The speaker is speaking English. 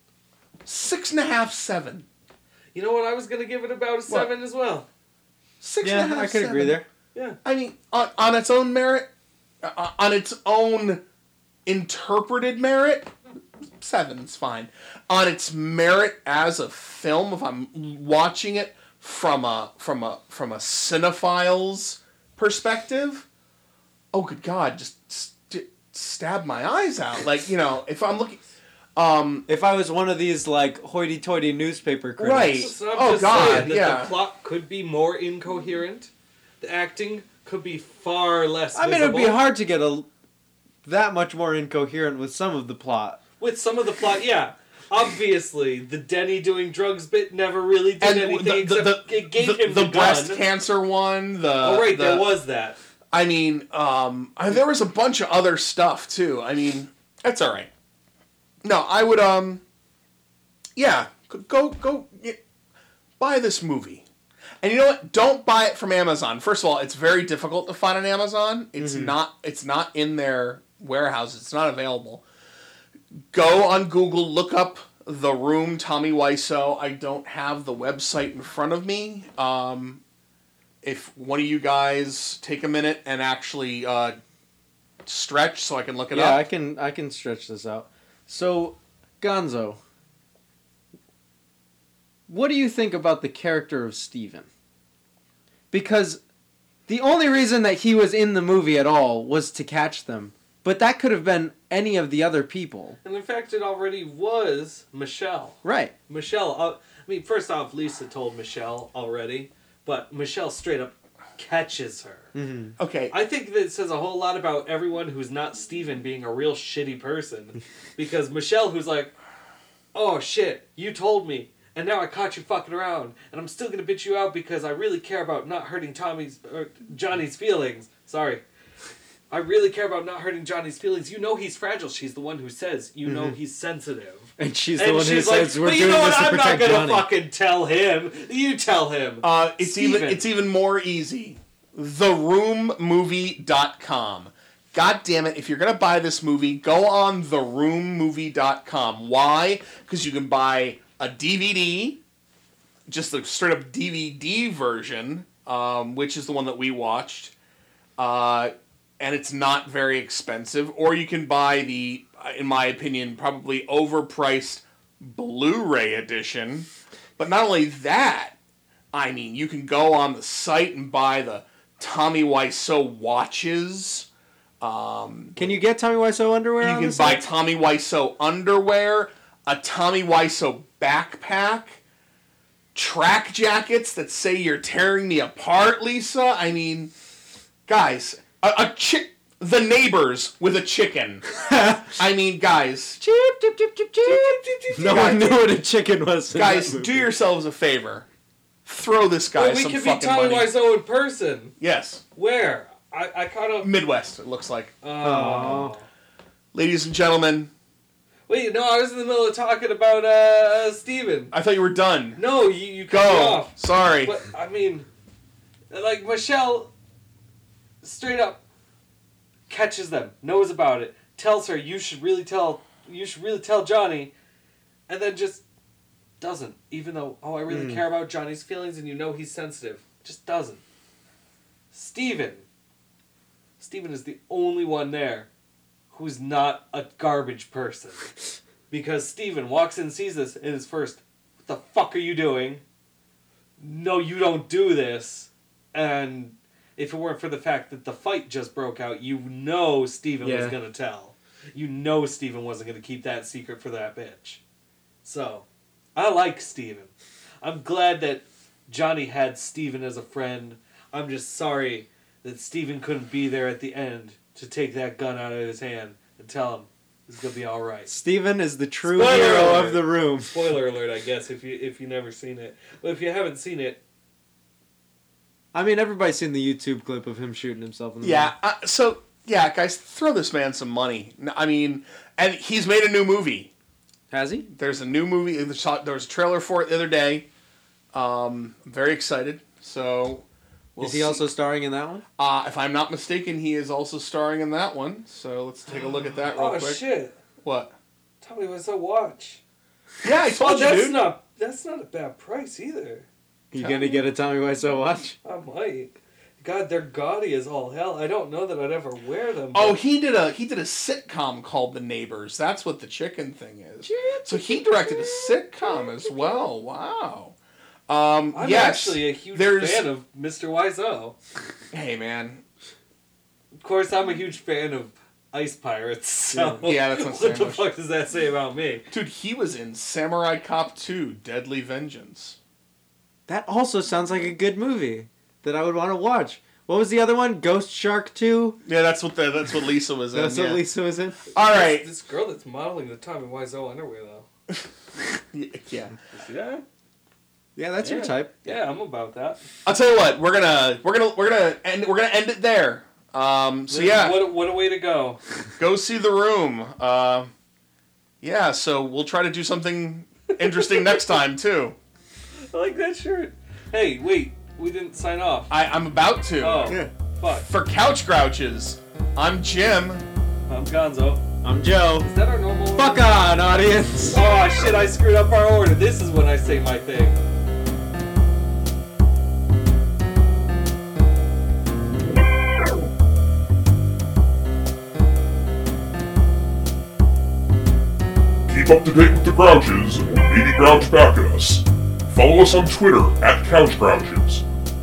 six and a half, seven. You know what? I was gonna give it about a seven as well. Six and a Yeah, half, I could seven. agree there. Yeah. I mean, on, on its own merit, uh, on its own interpreted merit, seven's fine. On its merit as a film, if I'm watching it from a from a from a cinephile's perspective, oh good God, just st- stab my eyes out. Like you know, if I'm looking, If I was one of these like hoity-toity newspaper critics, Right. So I'm Oh, just God, saying that yeah. The plot could be more incoherent. The acting could be far less. I mean, it'd be visible. hard to get a that much more incoherent with some of the plot. with some of the plot. Yeah. Obviously, the Denny doing drugs bit never really did anything except it gave the- him the the, breast gun. cancer one. The oh right, the, there was that. I mean, um, I, there was a bunch of other stuff too. I mean, that's all right. No, I would. Um, yeah, g- go go y buy this movie. And you know what? Don't buy it from Amazon. First of all, it's very difficult to find on Amazon. It's Mm-hmm. not. It's not in their warehouses. It's not available. Go on Google. Look up the room Tommy Wiseau. I don't have the website in front of me. Um, if one of you guys take a minute and actually uh, stretch, so I can look it yeah, up. I can I can stretch this out. So, Gonzo, what do you think about the character of Steven? Because the only reason that he was in the movie at all was to catch them, but that could have been any of the other people. And in fact, it already was Michelle. Right. Michelle. Uh, I mean, first off, Lisa told Michelle already, but Michelle straight up catches her. okay, I think that it says a whole lot about everyone who's not Steven being a real shitty person. because Michelle, who's like, oh shit, you told me, and now I caught you fucking around, and I'm still gonna bitch you out because I really care about not hurting Tommy's, or Johnny's feelings. Sorry. I really care about not hurting Johnny's feelings. You know he's fragile. She's the one who says, you know he's sensitive. And she's Mm-hmm. the and one she's who like, says we're but you doing know this what? to I'm not protect gonna Johnny. fucking tell him. You tell him. Uh, it's even Steven. it's even more easy. TheRoomMovie.com. God damn it, if you're gonna buy this movie, go on TheRoomMovie.com. Why? Because you can buy a DVD, just the straight up DVD version, um, which is the one that we watched. Uh, and it's not very expensive. Or you can buy the, in my opinion, probably overpriced Blu ray edition. But not only that, I mean, you can go on the site and buy the Tommy Wiseau watches. Can you get Tommy Wiseau underwear? You on can this buy app? Tommy Wiseau underwear, a Tommy Wiseau backpack, track jackets that say "You're tearing me apart, Lisa." I mean, guys, a, a chick, the neighbors with a chicken. I mean, guys, Chip, chip, chip, chip, chip. No one knew what a chicken was. in guys, that movie. do yourselves a favor. Throw this guy we some could be fucking Tommy money. Wiseau in person. Yes, Where? I, I caught up. Midwest. It looks like, Oh. ladies and gentlemen. Wait, no, I was in the middle of talking about uh, Steven. I thought you were done. No, you, you cut me Go. off. Sorry. But, I mean, like, Michelle straight up catches them, knows about it, tells her, you should really tell, you should really tell Johnny, and then just doesn't, even though, oh, I really Hmm. care about Johnny's feelings and you know he's sensitive. Just doesn't. Steven. Steven is the only one there who's not a garbage person. because Steven walks in, sees this, and is first, what the fuck are you doing? No, you don't do this. And if it weren't for the fact that the fight just broke out, you know Steven was Yeah. going to tell. You know Steven wasn't going to keep that secret for that bitch. So, I like Steven. I'm glad that Johnny had Steven as a friend. I'm just sorry that Steven couldn't be there at the end to take that gun out of his hand and tell him it's gonna be all right. Steven is the true Spoiler hero alert. of the room. Spoiler alert, I guess if you if you never seen it, well if you haven't seen it, I mean, everybody's seen the YouTube clip of him shooting himself in the Yeah. Uh, so yeah, guys, throw this man some money. N- I mean, and he's made a new movie. leg. Has he? There's a new movie. There was there was a trailer for it the other day. Um, I'm very excited. So, we'll is he see. also starring in that one? Uh, if I'm not mistaken, he is also starring in that one. So let's take a look at that real oh quick. shit, What? tell me what's I watch. Yeah, I told Oh, you, that's dude. not that's not a bad price either. You gonna get a Tommy Wiseau watch? I might. God, they're gaudy as all hell. I don't know that I'd ever wear them. Oh, but- he did a he did a sitcom called The Neighbors. That's what the chicken thing is. So he directed a sitcom as well. Wow. Um, I'm yes, actually a huge there's- fan of Mr. Wiseau. Hey man, Of course, I'm a huge fan of Ice Pirates. So Yeah, that's not what the sandwich. fuck does that say about me? dude, he was in Samurai Cop 2: Deadly Vengeance. That also sounds like a good movie that I would want to watch. What was the other one? Ghost Shark Two. Yeah, that's what the, that's what Lisa was in. That's yeah. what Lisa was in. All right. This girl that's modeling the Tommy Wiseau underwear though. Yeah. Yeah, Yeah, that's your Yeah. type. yeah, I'm about that. I'll tell you what. We're gonna we're gonna we're gonna end we're gonna end it there. Um, so yeah, what a- what a way to go. go see the room. Uh, yeah. So we'll try to do something interesting next time too. I like that shirt. Hey, wait, we didn't sign off. I, I'm about to. Oh, fuck. For couch grouches, I'm Jim. I'm Gonzo. I'm Joe. Is that our normal? Fuck on, audience. Oh shit! I screwed up our order. This is when I say my thing. Keep up to date with the Grouches or maybe grouch back at us. Follow us on Twitter at Couch Grouches.